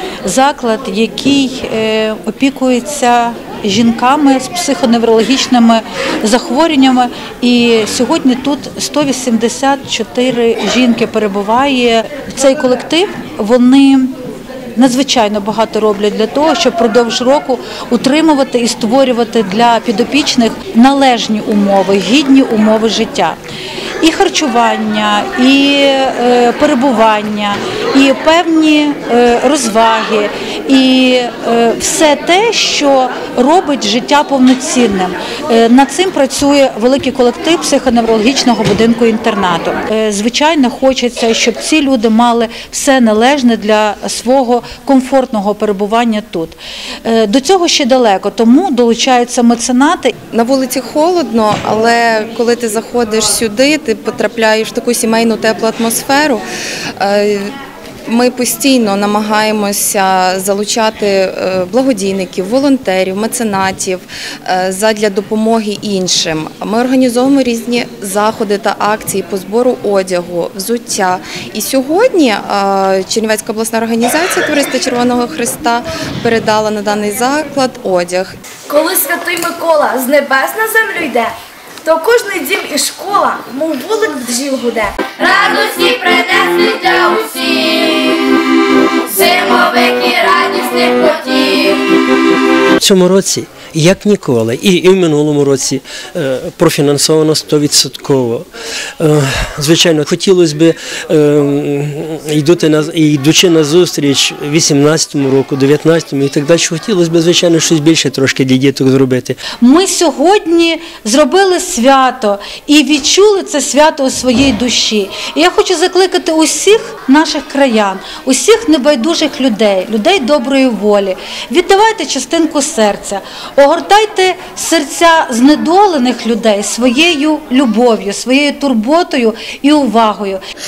заклад, який е, опікується жінками з психоневрологічними захворюваннями. І сьогодні тут 184 жінки перебуває. Цей колектив вони надзвичайно багато роблять для того, щоб впродовж року утримувати і створювати для підопічних належні умови, гідні умови життя. І харчування, і е, перебування, і певні е, розваги, і е, все те, що робить життя повноцінним. Над цим працює великий колектив психоневрологічного будинку інтернату. Звичайно, хочеться, щоб ці люди мали все належне для свого комфортного перебування тут. До цього ще далеко, тому долучаються меценати На вулиці холодно, але коли ти заходиш сюди, ти потрапляєш в таку сімейну теплу атмосферу. Е, Ми постійно намагаємося залучати е, благодійників, волонтерів, меценатів е, задля допомоги іншим. Ми організовуємо різні заходи та акції по збору одягу, взуття. І сьогодні Чернівецька обласна організація Туристи Червоного Христа передала на даний заклад одяг. Коли святий Микола з небес на землю йде, то кожний дім і школа, мов вулик бджіл гуде. Радості принесли для усіх, зимових і радісних потів. В цьому році, як ніколи, і, і в минулому році е, профінансовано 100%. Е, звичайно, хотілося б, е, йдути на, йдучи на зустріч 18-му року, 19-му і так далі, хотілося б, звичайно, щось більше трошки для діток зробити. Ми сьогодні зробили свято і відчули це свято у своїй душі. І я хочу закликати усіх наших краян, усіх небайдужих людей, людей доброї волі. Віддавайте частинку серця, огортайте серця знедолених людей своєю любов'ю, своєю турботою і увагою.